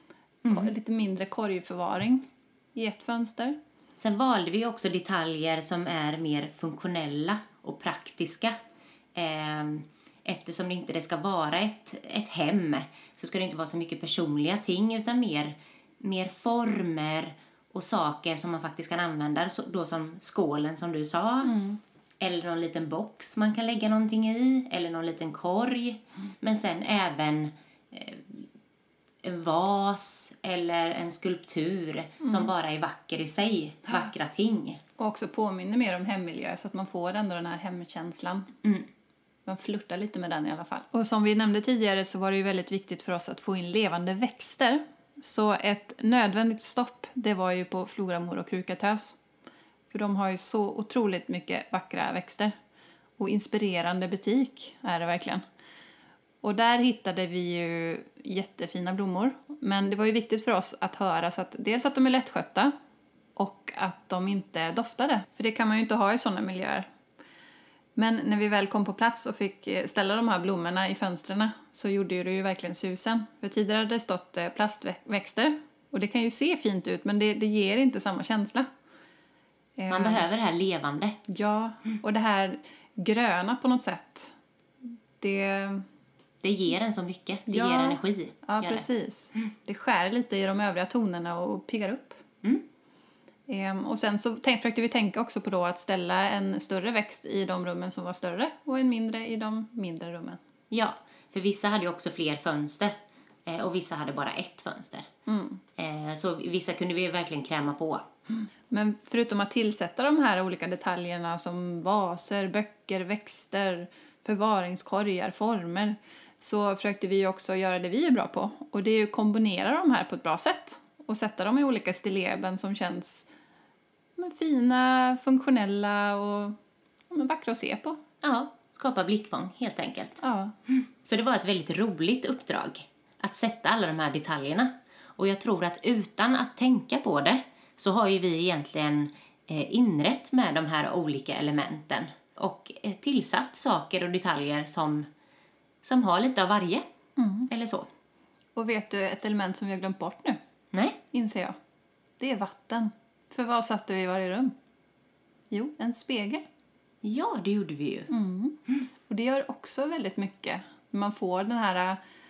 Mm. Lite mindre korgförvaring i ett fönster. Sen valde vi också detaljer som är mer funktionella och praktiska. Ehm, eftersom det inte ska vara ett, ett hem så ska det inte vara så mycket personliga ting utan mer, mer former och saker som man faktiskt kan använda. Då som skålen som du sa. Mm. Eller någon liten box man kan lägga någonting i. Eller någon liten korg. Mm. Men sen även eh, en vas eller en skulptur mm. som bara är vacker i sig. Vackra ting. Och också påminner mer om hemmiljö så att man får ändå den här hemkänslan. Mm. Man flörtar lite med den i alla fall. Och som vi nämnde tidigare så var det ju väldigt viktigt för oss att få in levande växter. Så ett nödvändigt stopp det var ju på Floramor och Krukatös. För de har ju så otroligt mycket vackra växter. Och inspirerande butik är det verkligen. Och där hittade vi ju jättefina blommor. Men det var ju viktigt för oss att höra så att dels att de är lättskötta och att de inte doftade. För det kan man ju inte ha i sådana miljöer. Men när vi väl kom på plats och fick eh, ställa de här blommorna i fönstren så gjorde det ju verkligen susen. För tidigare hade det stått eh, plastväxter och det kan ju se fint ut men det, det ger inte samma känsla. Man behöver det här levande. Ja, och det här gröna på något sätt. Det, Det ger en så mycket. Det Ja. ger energi. ja gör det. precis. Det skär lite i de övriga tonerna och piggar upp. Mm. Ehm, och sen så tänk, försökte vi tänka också på då att ställa en större växt i de rummen som var större och en mindre i de mindre rummen. Ja, för vissa hade ju också fler fönster. eh, Och vissa hade bara ett fönster. Eh, Så vissa kunde vi verkligen kräma på. Men förutom att tillsätta de här olika detaljerna som vaser, böcker, växter, förvaringskorgar, former så försökte vi också göra det vi är bra på. Och det är att kombinera de här på ett bra sätt och sätta dem i olika stilleben som känns men, fina, funktionella och men, vackra att se på. Ja, skapa blickfång helt enkelt. Ja, Så det var ett väldigt roligt uppdrag att sätta alla de här detaljerna. Och jag tror att utan att tänka på det så har ju vi egentligen eh, inrett med de här olika elementen och eh, tillsatt saker och detaljer som, som har lite av varje. Eller så. och vet du ett element som vi har glömt bort nu, Nej? inser jag? Det är vatten. För vad satte vi i varje rum? Jo, en spegel. Ja, det gjorde vi ju. Och det gör också väldigt mycket. Man får den här...